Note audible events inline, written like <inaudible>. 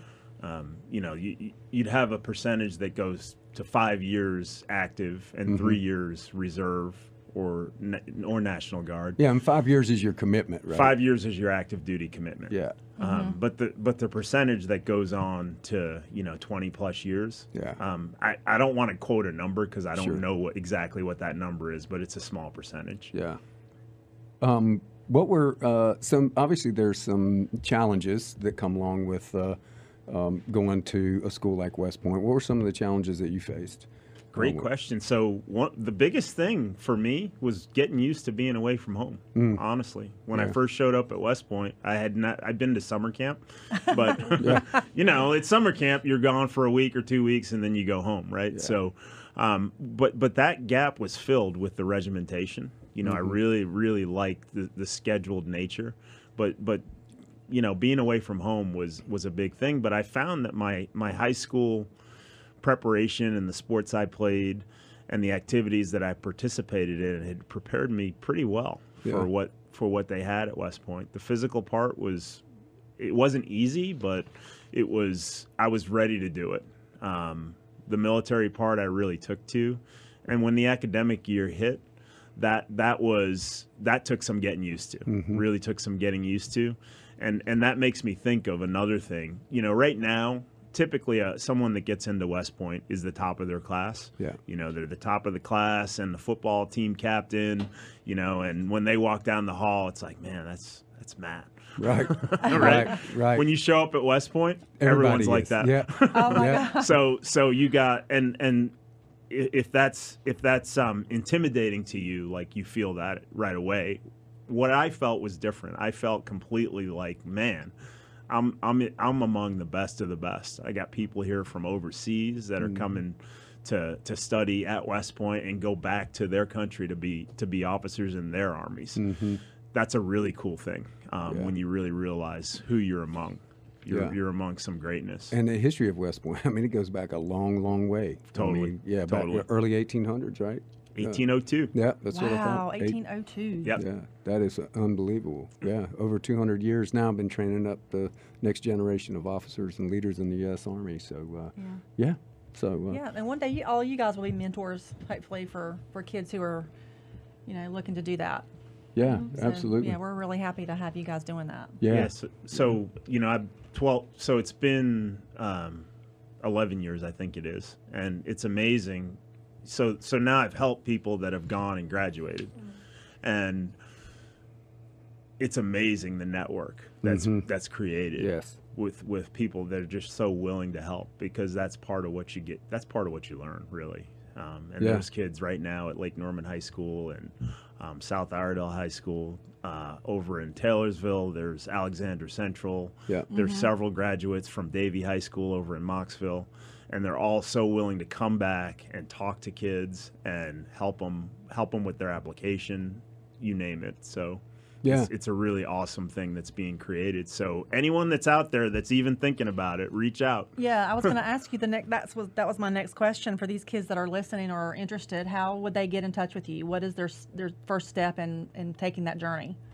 Um, you know, you, you- you'd have a percentage that goes to five years active and three Mm-hmm. years reserve or or National Guard. Yeah, and five years is your commitment, right? Five years is your active duty commitment. Yeah. Um, but the but the percentage that goes on to you know 20 plus years. Yeah. Um, I, I don't want to quote a number because I don't Sure. know what, exactly what that number is, but it's a small percentage. Yeah. Um, what were uh, some? Obviously, there's some challenges that come along with uh, um, going to a school like West Point. What were some of the challenges that you faced? Great question. So one, the biggest thing for me was getting used to being away from home. Honestly, when I Mm. First showed up at West Point, I had not. I'd been to summer camp, <laughs> but <laughs> you know, it's summer camp. You're gone for a week or two weeks, and then you go home, right? So, um, but but that gap was filled with the regimentation. You know, I really really liked the, the scheduled nature, but but you know, being away from home was was a big thing. But I found that my my high school preparation and the sports I played and the activities that I participated in had prepared me pretty well Yeah. for what for what they had at West Point. The physical part was it wasn't easy, but it was I was ready to do it. Um, the military part I really took to, and when the academic year hit, that that was that took some getting used to. Really took some getting used to, and and that makes me think of another thing. You know, right now, typically uh, someone that gets into West Point is the top of their class. Yeah. You know, they're the top of the class and the football team captain. You know, and when they walk down the hall, it's like, man, that's that's Matt. Right. <laughs> right? right. Right. When you show up at West Point, Everybody everyone's like that. Yeah. <laughs> Oh my yeah. God. so so you got and and if that's if that's um, intimidating to you, like you feel that right away. What I felt was different. I felt completely like, man, I'm I'm I'm among the best of the best. I got people here from overseas that are coming to to study at West Point and go back to their country to be to be officers in their armies. That's a really cool thing um, Yeah. when you really realize who you're among. You're, Yeah. you're among some greatness. And the history of West Point, <laughs> I mean, it goes back a long, long way. I Totally. mean, yeah, back Totally. early 1800s, right? 1802. Yeah, that's what I thought. Eight- 1802. Yep. Yeah, that is unbelievable. Yeah, over 200 years now, I've been training up the next generation of officers and leaders in the U.S. Army. So, uh, yeah. So, uh, Yeah, and one day you, all you guys will be mentors, hopefully for for kids who are, you know, looking to do that. yeah, So, absolutely. Yeah, we're really happy to have you guys doing that. yeah. Yes. So, you know, I'm 12. So it's been um, 11 years, I think it is, and it's amazing. So, so now I've helped people that have gone and graduated, and it's amazing the network that's that's created. Yes. With with people that are just so willing to help because that's part of what you get. That's part of what you learn, really. Um, and Yeah. there's kids right now at Lake Norman High School and um, South Iredell High School. Uh, over in Taylorsville, there's Alexander Central. Yeah. There's several graduates from Davie High School over in Mocksville, and they're all so willing to come back and talk to kids and help them help them with their application, you name it. So Yeah. It's, it's a really awesome thing that's being created. So anyone that's out there that's even thinking about it, reach out. <laughs> Yeah, I was going <laughs> to ask you the next. That's was that was my next question for these kids that are listening or are interested. How would they get in touch with you? What is their their first step in in taking that journey?